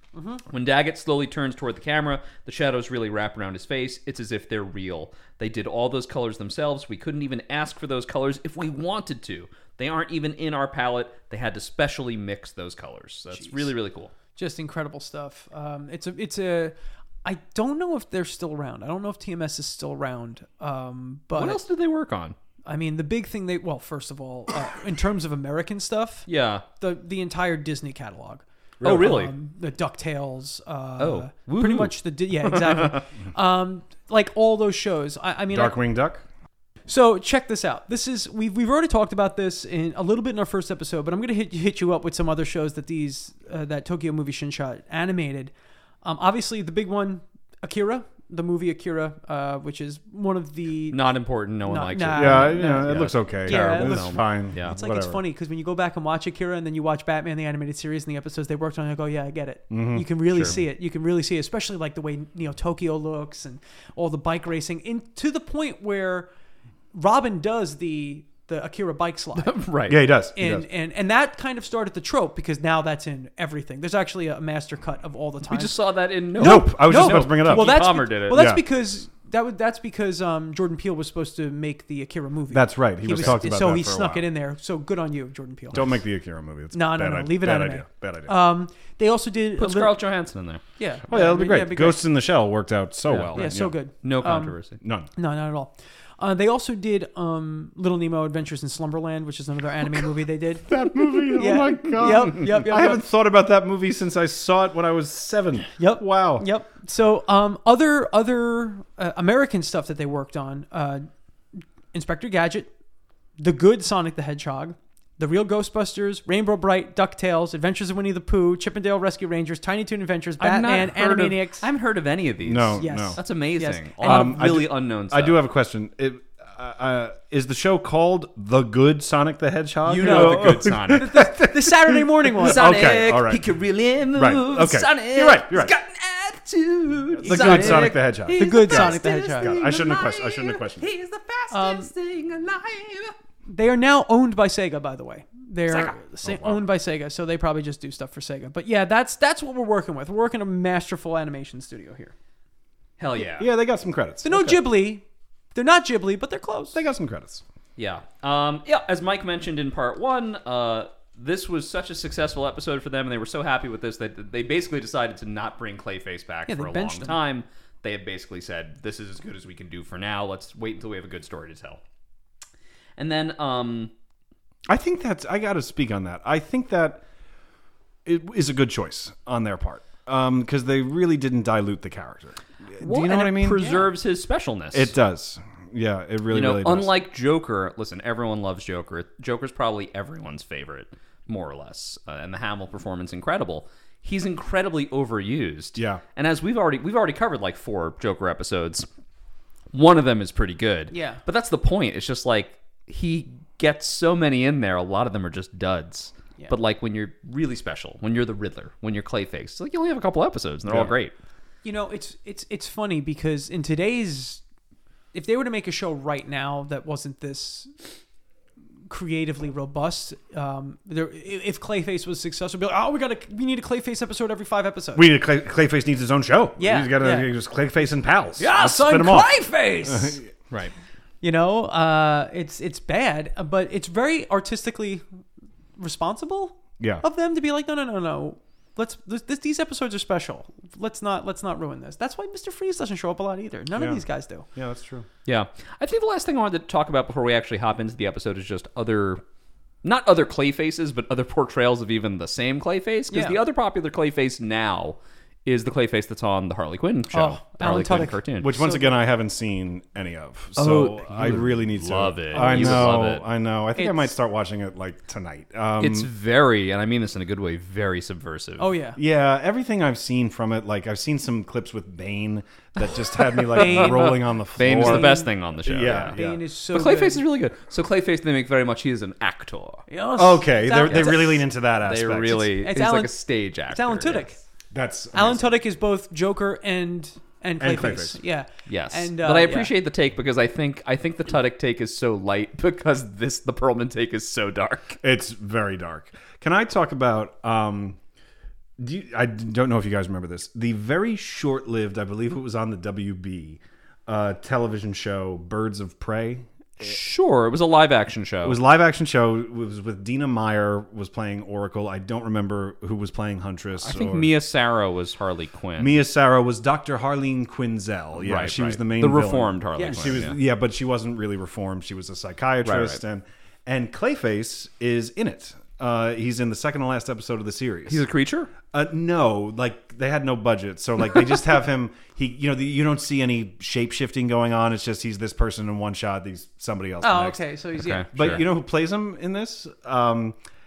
Mm-hmm. When Daggett slowly turns toward the camera, the shadows really wrap around his face. It's as if they're real. They did all those colors themselves. We couldn't even ask for those colors if we wanted to. They aren't even in our palette. They had to specially mix those colors. So that's really, really cool. Just incredible stuff. Um, it's a it's a. I don't know if they're still around. I don't know if TMS is still around. Um, but What else did they work on? I mean, the big thing they well, first of all, uh, in terms of American stuff, Yeah. the the entire Disney catalog. Oh, really? Um, the Ducktales. Uh, Oh, pretty woohoo. much the Di- yeah, exactly. um, like all those shows. I, I mean, I- Darkwing Duck. so check this out. This is we've we've already talked about this in a little bit in our first episode, but I'm gonna hit hit you up with some other shows that these uh, that Tokyo Movie Shinshot animated. Um, obviously the big one, Akira, the movie Akira, uh, which is one of the Not important. No one Not- likes nah. it. Yeah, no, yeah, no. it looks okay. Yeah, it it looks looks- fine. Yeah. It's like it's funny because when you go back and watch Akira and then you watch Batman the animated series and the episodes they worked on, you go, yeah, I get it. Mm-hmm. you can really see it. You can really see, it, especially like the way Neo Tokyo looks and all the bike racing, and to the point where Robin does the the Akira bike slide. Right. Yeah, he does. He And, does. and and that kind of started the trope because now that's in everything. There's actually a master cut of all the time. We just saw that in Nope. Nope. I was just about Nope. to bring it up. Well, Well, that- that, Kiki Palmer be- did it. Well, that's Yeah. because that would that's because um, Jordan Peele was supposed to make the Akira movie. That's right. He was talked about so that he for a snuck while. it in there. So good on you, Jordan Peele. Don't make the Akira movie. It's No, bad no, no. idea. Leave it bad anime. idea. Bad idea. Um, they also did a Put little- Scarlett Johansson in there. Yeah. oh yeah, that'd be great. it'd Ghosts in the Shell worked out so well. Yeah, so good. No controversy. None. No, not at all. Uh, they also did um, Little Nemo Adventures in Slumberland, which is Oh, another anime movie they did. That movie. Yeah. Oh my god. Yep, yep, yep, I haven't yep. thought about that movie since I saw it when I was seven. Yep. Wow. Yep. So um, other other uh, American stuff that they worked on: uh, Inspector Gadget, The Good Sonic the Hedgehog, The Real Ghostbusters, Rainbow Bright, Ducktales, Adventures of Winnie the Pooh, Chippendale Rescue Rangers, Tiny Toon Adventures, Batman, heard of- Animaniacs. I haven't heard of any of these. No. Yes. No. That's amazing. Yes. A lot Um, of I do- really unknown stuff. I do have a question. It, uh, uh, is the show called The Good Sonic the Hedgehog? You know Oh, the good Sonic. the Saturday morning one. Sonic, Okay, all right. he can really move. Right, okay. Sonic, You're right, you're he's got right. an attitude. The good Sonic the Hedgehog. he's The good Sonic the fastest Hedgehog. God, thing I shouldn't have alive. questioned- I shouldn't have questioned it. He's the fastest thing alive. They are now owned by Sega, by the way. They're Sega. Oh, sa- owned by Sega, so they probably just do stuff for Sega. But yeah, that's that's what we're working with. We're working a masterful animation studio here. Hell yeah. Yeah, they got some credits. They're no Ghibli. They're not Ghibli, but they're close. They got some credits. Yeah. Um, yeah. As Mike mentioned in part one, uh, this was such a successful episode for them, and they were so happy with this that they basically decided to not bring Clayface back Yeah, they for a long benched him. time. They had basically said, "This is as good as we can do for now. Let's wait until we have a good story to tell." And then, um, I think that's. I got to speak on that. I think that it is a good choice on their part um, because they really didn't dilute the character. well, do you know and what it I mean? Preserves his specialness. It does. Yeah, it really, you know, really does. unlike Joker, listen, everyone loves Joker. Joker's probably everyone's favorite, more or less. Uh, and the Hamill performance incredible. He's incredibly overused. Yeah. And as we've already we've already covered like four Joker episodes, one of them is pretty good. Yeah. But that's the point. It's just like he gets so many in there. A lot of them are just duds. Yeah. But like when you're really special, when you're the Riddler, when you're Clayface, it's like you only have a couple episodes and they're all Yeah. great. You know, it's it's it's funny because in today's if they were to make a show right now that wasn't this creatively robust, um, there i- if Clayface was successful, it'd be like, oh, we got to we need a Clayface episode every five episodes. we need a Clay, Clayface needs his own show. Yeah, he's got to yeah. just Clayface and pals. yeah, Let's son, spin 'em off. Clayface. Right. you know, uh, it's it's bad, uh, but it's very artistically responsible Yeah, of them to be like, no, no, no, no. Let's this, this, these episodes are special. Let's not let's not ruin this. That's why Mr. Freeze doesn't show up a lot either. None Yeah. of these guys do. yeah, that's true. Yeah. I think the last thing I wanted to talk about before we actually hop into the episode is just other not other clay faces, but other portrayals of even the same clay face. Because Yeah. the other popular clay face now is the clay face that's on the Harley Quinn show. Oh, the Harley Alan Quinn Tudyk. cartoon. Which once So- again I haven't seen any of, so Oh, I you would really need to love it. I You would know, love it. I know. I think I It's- might start watching it like tonight. Um, it's very and I mean this in a good way, very subversive. mm. Oh yeah. yeah, everything I've seen from it, like I've seen some clips with Bane that just had me like Bane. rolling on the floor. Fame is the best thing on the show. Yeah. Bane is so But Clayface good. is really good. So Clayface, they make very much. He is an actor. Yes. Okay, they're- they It's- really lean into that They aspect. really. It's- it's he's Alan- like a stage actor. It's Alan Tudyk. That's Alan amazing. Tudyk is both Joker and and Clayface. And Clayface. Yeah. Yes, And uh, but I yeah. appreciate the take because I think I think the Tudyk take is so light because this the Perlman take is so dark. It's very dark. Can I talk about? Um, do you, I don't know if you guys remember this. The very short-lived, I believe it was on the WB uh, television show, Birds of Prey. Sure, it was a live action show. It was a live-action show. It was with Dina Meyer was playing Oracle. I don't remember who was playing Huntress. I think Mia Sara was Harley Quinn. Mia Sara was Dr. Harleen Quinzel. Yeah, Right, she was right. the main the villain. reformed Harley Yeah. Quinn. She was yeah. yeah. but she wasn't really reformed. She was a psychiatrist, and and Clayface is in it. Uh, he's in the second to last episode of the series. He's a creature. Uh, no, like they had no budget, so like they just have him. He, you know, the, you don't see any shape shifting going on. It's just he's this person in one shot. He's somebody else. Oh, next. okay. So he's yeah. Okay. But Sure. you know who plays him in this? Um,